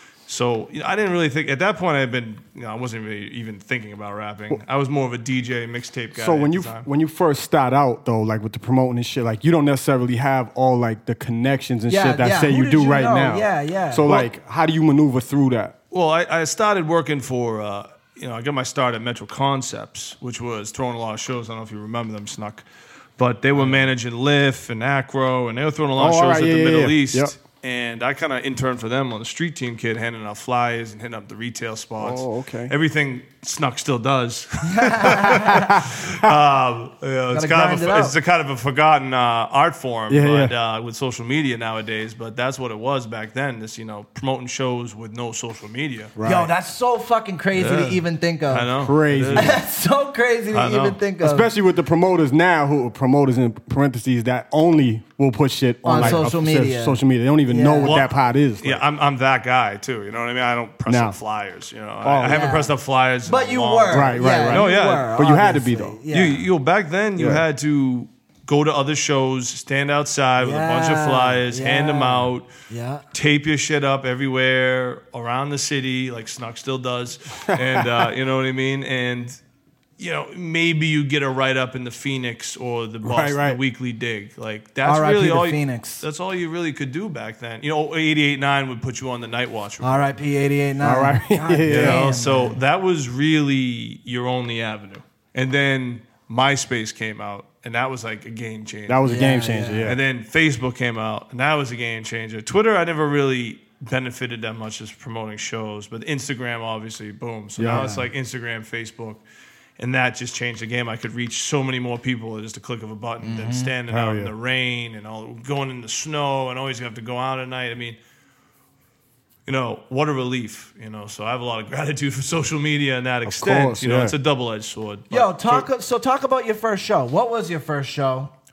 So you know, I didn't really think at that point. I had been, you know, I wasn't really even thinking about rapping. I was more of a DJ mixtape guy. So when at you the time. when you first start out though, like with the promoting and shit, like you don't necessarily have all like the connections and Yeah, shit that yeah. say Who you did do you right know? now. Yeah, yeah. So Well- like, how do you maneuver through that? Well, I, I started working for, uh, you know, I got my start at Metro Concepts, which was throwing a lot of shows. I don't know if you remember them, Snuck, but they were managing Liff and Acro, and they were throwing a lot Oh, of shows all right, at the yeah, yeah, Middle yeah. East. Yep. And I kind of interned for them on the street team kid, handing out flyers and hitting up the retail spots. Oh, okay. Everything Snuck still does. um, you know, it's, Gotta kind grind of it a, out. it's a kind of a forgotten uh, art form Yeah, but, yeah. Uh, with social media nowadays, but that's what it was back then. This, you know, promoting shows with no social media. Right. Yo, that's so fucking crazy Yeah. to even think of. I know. Crazy. That's so crazy to I know. even think of. Especially with the promoters now, who are promoters in parentheses that only will put shit on, On like, social a- media. Social media, they don't even Yeah. know what Well, that pot is. yeah, Like, I'm, I'm that guy too. You know what I mean? I don't press No. up flyers. You know, Oh, I, I haven't yeah. pressed up flyers. in but a you long were. time. Right, right, yeah, right. you No, yeah. were, But you had to be, obviously. though. Yeah. You, you back then you Yeah. had to go to other shows, stand outside with a bunch of Yeah, flyers, hand them yeah. out, Yeah. tape your shit up everywhere around the city, like Snuck still does, and uh, you know what I mean. And you know maybe you get a write up in the Phoenix or the Right, Boston right. Weekly Dig. Like that's R.I.P. really the all. Phoenix. You, that's all you really could do back then. You know, eighty eight nine would put you on the night watch. report. R.I.P. 889. All right. God Ah, Yeah. You know, damn. so that was really your only avenue. And then MySpace came out, and that was like a game changer. that was a Yeah, game changer. yeah. Yeah. and then Facebook came out, and that was a game changer. Twitter, I never really benefited that much as promoting shows, but Instagram, obviously, boom. So now Yeah. it's like Instagram, Facebook. And that just changed the game. I could reach so many more people at just a click of a button than standing Mm-hmm. Hell out in yeah. the rain and all going in the snow and always have to go out at night. I mean, you know, what a relief, you know. So I have a lot of gratitude for social media in that extent. course, you know, yeah. it's a double edged sword. But Yo, talk. uh, so, So, talk about your first show. What was your first show?